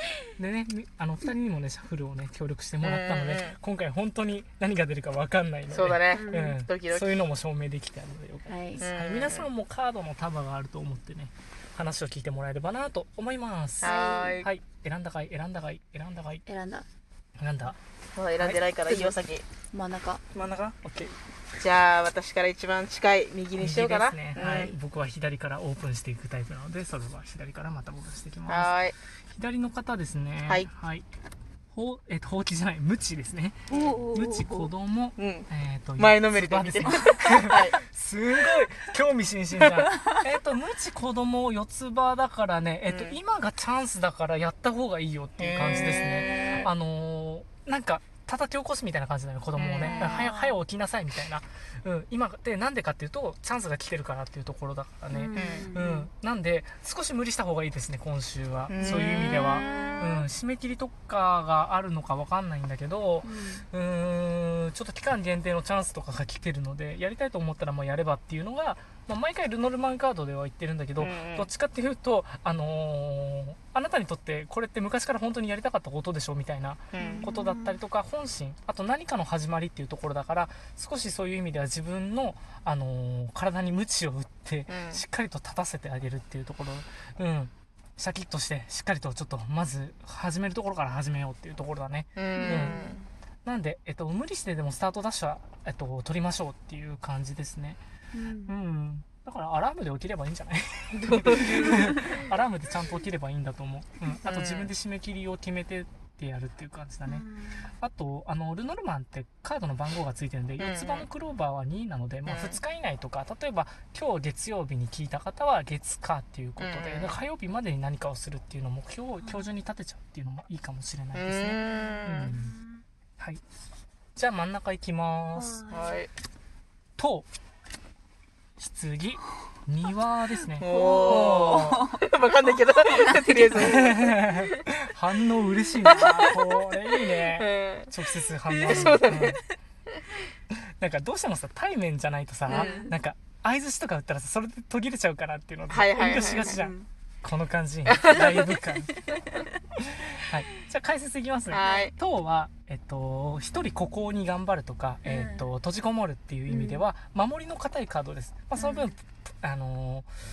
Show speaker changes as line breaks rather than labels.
でねみあの2人にもねシャッフルをね協力してもらったの
うんう
で
ん
今回本当に何が出るか分かんないので
そうだね。
うん
うん
ドキドキ
そういうのも証明できたのでよかった
はい。
うん
はい、皆さんもカードの束があると思ってね話を聞いてもらえればなと思いますは
はー
い、
い。
選んだかい選んだかい選んだかい
選んだ
選んだ
まだ選んでないからいいよ先。
真ん中。
真ん中 OK
じゃあ私から一番近い右にしようかな。
右ですね
うん
はい、僕は左からオープンしていくタイプなのでそれは左からまた戻していきます
はーい。
左の方ですね
はい
ほうえっとほうきじゃない無知ですね
お
無知子供
うん。
えっと
前のめりで見て
四つ葉ですね
はい。
すごい興味津々じゃん えっと無知子供四つ葉だからね、えっと
うん
今がチャンスだからやった方がいいよっていう感じですね
ね
あのーなんか叩き起こすみたいな感じなのよ子供をね
うん
早早起きなさいみたいな、うん、今でなんでかっていうとチャンスが来てるからっていうところだからねうん、なんで少し無理した方がいいですね今週はそういう意味では、うん、締め切りとかがあるのかわかんないんだけどうーんちょっと期間限定のチャンスとかが来てるのでやりたいと思ったらもうやればっていうのが、まあ、毎回ルノルマンカードでは言ってるんだけど、
うんうん
どっちかっていうと、あのーあなたにとってこれって昔から本当にやりたかったことでしょみたいな
うん
ことだったりとか本心あと何かの始まりっていうところだから少しそういう意味では自分の、あのー体に鞭を打って
うん
しっかりと立たせてあげるっていうところうんシャキッとしてしっかりとちょっとまず始めるところから始めようっていうところだね
うん
なんで、えっと、無理してでもスタートダッシュは、えっと、取りましょうっていう感じですねうんだからアラームで起きればいいんじ ゃないアラームでちゃんと起きればいいんだと思う、うん、あと自分で締め切りを決めてってやるっていう感じだね、あとあのルノルマンってカードの番号がついてるんで、
んうん
四つ葉のクローバーは2なので、まあ、
うん
2日以内とか例えば今日月曜日に聞いた方は月火っていうことで,、
うん
で火曜日までに何かをするっていうのを目標を今日中に立てちゃうっていうのもいいかもしれな
う
いですね、
ん。
はいじゃあ真ん中いきます
はい。
と棺庭ですね
おー。わかんな いけど。とりあえず。
反応嬉しいなこれいいね
うん
直接反応
そうだ
ね、うんなんかどうしてもさ対面じゃないとさ、
うん
なんか相槌とか打ったらさそれで途切れちゃうからっていうので
はいはいはいはい
遠慮しがちじゃん、この感じい いねライブ感はいじゃあ解説いきますね
はい。
当は、えっと、一人孤高に頑張るとか、
うん
えっと、閉じこもるっていう意味では、守りの硬いカードです、まあ、その分、
うん
あのー